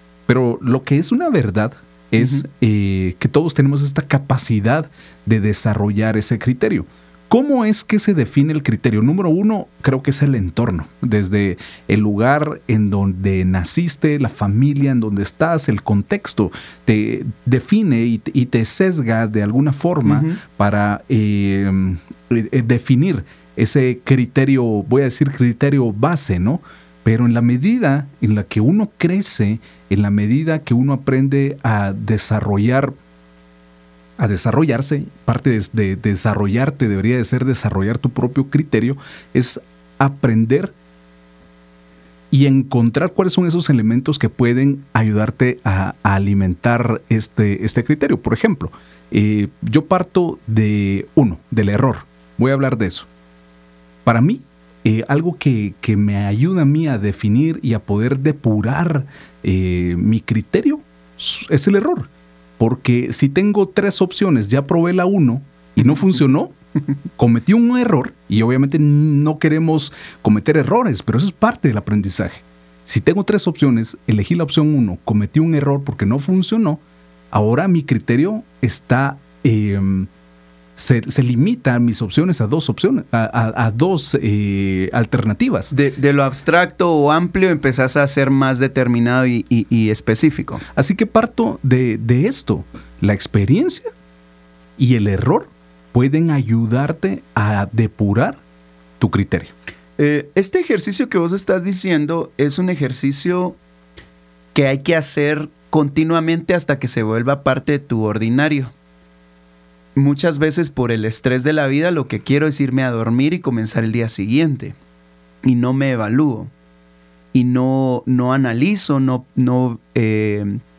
Pero lo que es una verdad es eh, que todos tenemos esta capacidad de desarrollar ese criterio. ¿Cómo es que se define el criterio? Número uno, creo que es el entorno, desde el lugar en donde naciste, la familia en donde estás, el contexto, te define y te, sesga de alguna forma para eh, eh, definir ese criterio, voy a decir criterio base, ¿no? Pero en la medida en la que uno crece, en la medida que uno aprende a desarrollar a desarrollarse, parte de, desarrollarte debería de ser desarrollar tu propio criterio, es aprender y encontrar cuáles son esos elementos que pueden ayudarte a, alimentar este, este, criterio. Por ejemplo, eh, yo parto de uno, del error. Voy a hablar de eso. Para mí, eh, algo que, me ayuda a mí a definir y a poder depurar eh, mi criterio es el error. Porque si tengo tres opciones, ya probé la uno y no funcionó, cometí un error y obviamente no queremos cometer errores, pero eso es parte del aprendizaje. Si tengo tres opciones, elegí la opción uno, cometí un error porque no funcionó, ahora mi criterio está em, se, se, limitan mis opciones a dos opciones, a, dos eh, alternativas. De, lo abstracto o amplio empezás a ser más determinado y, específico. Así que parto de, esto. La experiencia y el error pueden ayudarte a depurar tu criterio. Eh, este ejercicio que vos estás diciendo es un ejercicio que hay que hacer continuamente hasta que se vuelva parte de tu ordinario muchas veces por el estrés de la vida lo que quiero es irme a dormir y comenzar el día siguiente. Y no me evalúo. Y no, no analizo, no, no, eh,